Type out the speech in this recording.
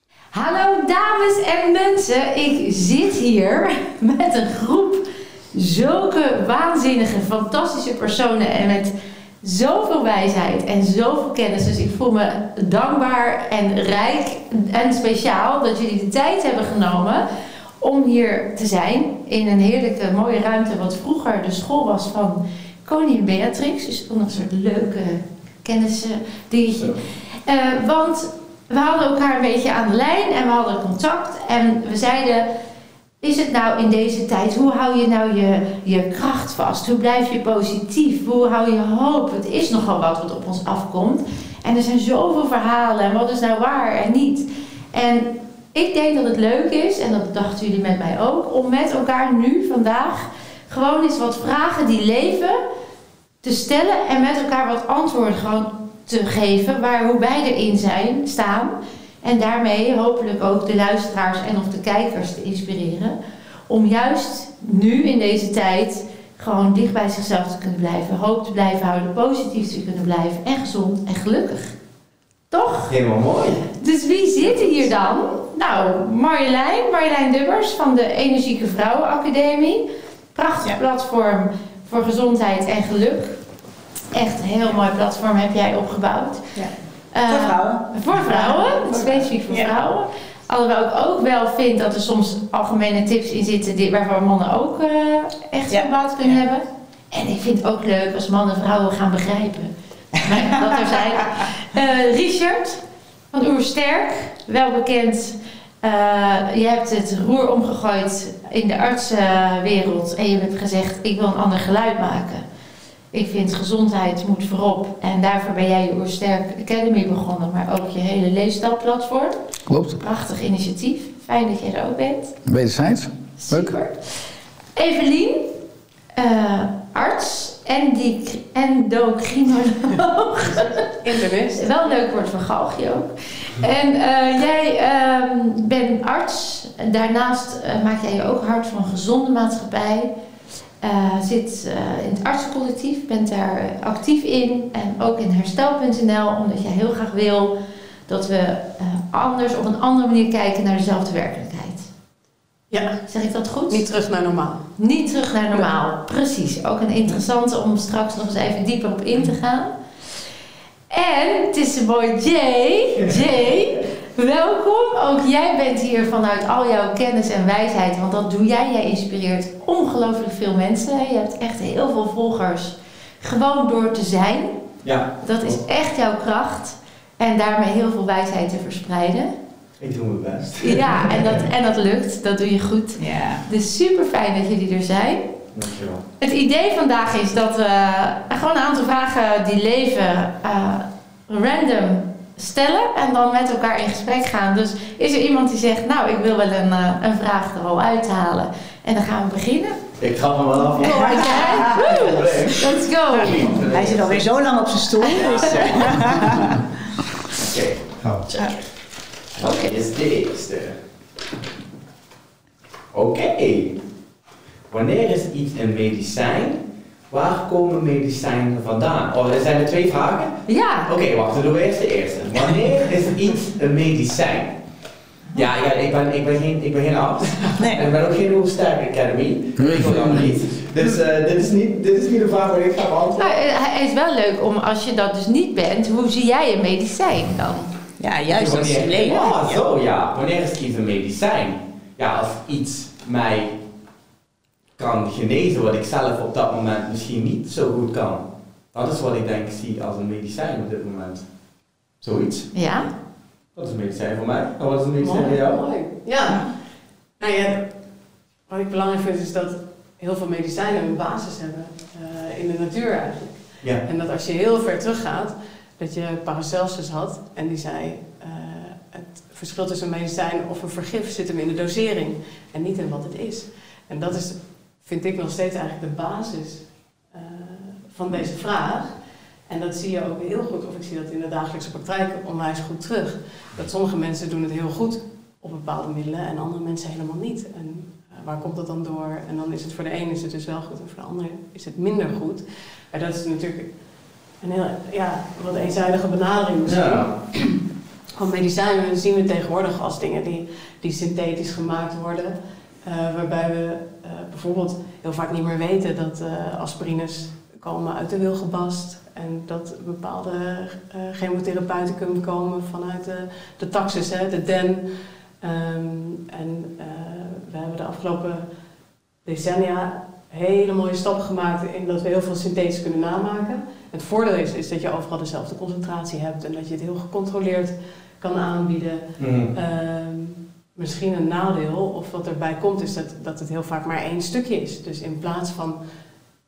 Hallo dames en mensen, ik zit hier met een groep zulke waanzinnige, fantastische personen en met zoveel wijsheid en zoveel kennis. Dus ik voel me dankbaar en rijk en speciaal dat jullie de tijd hebben genomen om hier te zijn in een heerlijke mooie ruimte wat vroeger de school was van koningin Beatrix. Dus nog een soort leuke kennis dingetje. Uh, want we hadden elkaar een beetje aan de lijn en we hadden contact en we zeiden is het nou in deze tijd, hoe hou je nou je, je kracht vast? Hoe blijf je positief? Hoe hou je hoop? Het is nogal wat wat op ons afkomt. En er zijn zoveel verhalen en wat is nou waar en niet. En ik denk dat het leuk is, en dat dachten jullie met mij ook, om met elkaar nu, vandaag, gewoon eens wat vragen die leven te stellen en met elkaar wat antwoorden gewoon te geven waar hoe wij erin zijn, staan. En daarmee hopelijk ook de luisteraars en of de kijkers te inspireren. Om juist nu in deze tijd gewoon dicht bij zichzelf te kunnen blijven. Hoop te blijven houden, positief te kunnen blijven. En gezond en gelukkig. Toch? Helemaal mooi. Dus wie zit hier dan? Nou, Marjolein, Marjolein Dubbers van de Energieke Vrouwenacademie. Prachtig platform voor gezondheid en geluk. Echt een heel mooi platform heb jij opgebouwd. Ja. Uh, voor vrouwen. Voor vrouwen, specifiek voor vrouwen. Alhoewel ik ook wel vind dat er soms algemene tips in zitten die, waarvan mannen ook uh, echt ja. baat kunnen hebben. En ik vind het ook leuk als mannen vrouwen gaan begrijpen. Maar dat er zijn. Uh, Richard van Oersterk, wel bekend. je hebt het roer omgegooid in de artsenwereld en je hebt gezegd: Ik wil een ander geluid maken. Ik vind gezondheid moet voorop. En daarvoor ben jij je Oersterk Academy begonnen, maar ook je hele leefstijlplatform. Klopt. Prachtig initiatief. Fijn dat je er ook bent. Wederzijds. Leuk. Super. Evelien, uh, arts, endocrinoloog. Internist. Wel een leuk woord van Galgje ook. En uh, jij uh, bent arts. Daarnaast uh, maak jij je ook hard van gezonde maatschappij. Uh, zit uh, in het artsencollectief, bent daar actief in en ook in herstel.nl, omdat je heel graag wil dat we uh, anders op een andere manier kijken naar dezelfde werkelijkheid. Ja. Zeg ik dat goed? Niet terug naar normaal. Niet terug naar normaal, ja. precies. Ook een interessante om straks nog eens even dieper op in te gaan. En het is een mooi Jay. Jay, welkom. Ook jij bent hier vanuit al jouw kennis en wijsheid, want dat doe jij. Jij inspireert ongelooflijk veel mensen. Je hebt echt heel veel volgers. Gewoon door te zijn. Ja. Dat is echt jouw kracht. En daarmee heel veel wijsheid te verspreiden. Ik doe mijn best. Ja, en dat, en dat lukt. Dat doe je goed. Ja. Dus super fijn dat jullie er zijn. Dankjewel. Het idee vandaag is dat we gewoon een aantal vragen die leven uh, random stellen en dan met elkaar in gesprek gaan. Dus is er iemand die zegt, nou ik wil wel een, uh, een vraag er al uithalen. En dan gaan we beginnen. Ik trap hem wel af. Ja. Ja. Let's go. Hij zit alweer zo lang op zijn stoel. Dus, Oké, gaan we checken. Oké, is de eerste. Oké. Okay. Wanneer is iets een medicijn? Waar komen medicijnen vandaan? Oh, er zijn er twee vragen? Ja. Oké, okay, wacht, dan doen we eerst de eerste. Wanneer is iets een medicijn? Ja, ja ik, ben, ik, ben geen, ik ben geen arts. Nee. En ik ben ook geen Oersterk Academy. Ik wil dat niet. Dus uh, dit, is niet, dit is niet de vraag waar ik ga beantwoorden. Nou, het is wel leuk om, als je dat dus niet bent, hoe zie jij een medicijn dan? Ja, juist als leven. Ja, zo ja. Wanneer is iets een medicijn? Ja, als iets mij kan genezen wat ik zelf op dat moment misschien niet zo goed kan. Dat is wat ik denk zie als een medicijn op dit moment. Zoiets. Ja. Dat is een medicijn voor mij. En wat is een medicijn voor jou? Mooi. Ja. Nou ja, wat ik belangrijk vind is dat heel veel medicijnen een basis hebben uh, in de natuur eigenlijk. Ja. En dat als je heel ver teruggaat, dat je Paracelsus had en die zei, uh, het verschil tussen een medicijn of een vergif zit hem in de dosering en niet in wat het is. En dat is, vind ik nog steeds eigenlijk de basis uh, van deze vraag. En dat zie je ook heel goed, of ik zie dat in de dagelijkse praktijk onwijs goed terug. Dat sommige mensen doen het heel goed op bepaalde middelen en andere mensen helemaal niet. En uh, waar komt dat dan door? En dan is het voor de een is het dus wel goed en voor de ander is het minder goed. En dat is natuurlijk een heel, ja, wat eenzijdige benadering misschien. Ja. Van medicijnen zien we tegenwoordig als dingen die, die synthetisch gemaakt worden. Uh, waarbij we bijvoorbeeld heel vaak niet meer weten dat uh, aspirines komen uit de wilgebast. En dat bepaalde chemotherapeuticum komen vanuit de, de taxis, hè, de den. Um, en we hebben de afgelopen decennia hele mooie stappen gemaakt in dat we heel veel synthetisch kunnen namaken. Het voordeel is, is dat je overal dezelfde concentratie hebt en dat je het heel gecontroleerd kan aanbieden. Mm. Uh, misschien een nadeel, of wat erbij komt, is dat, dat het heel vaak maar één stukje is. Dus in plaats van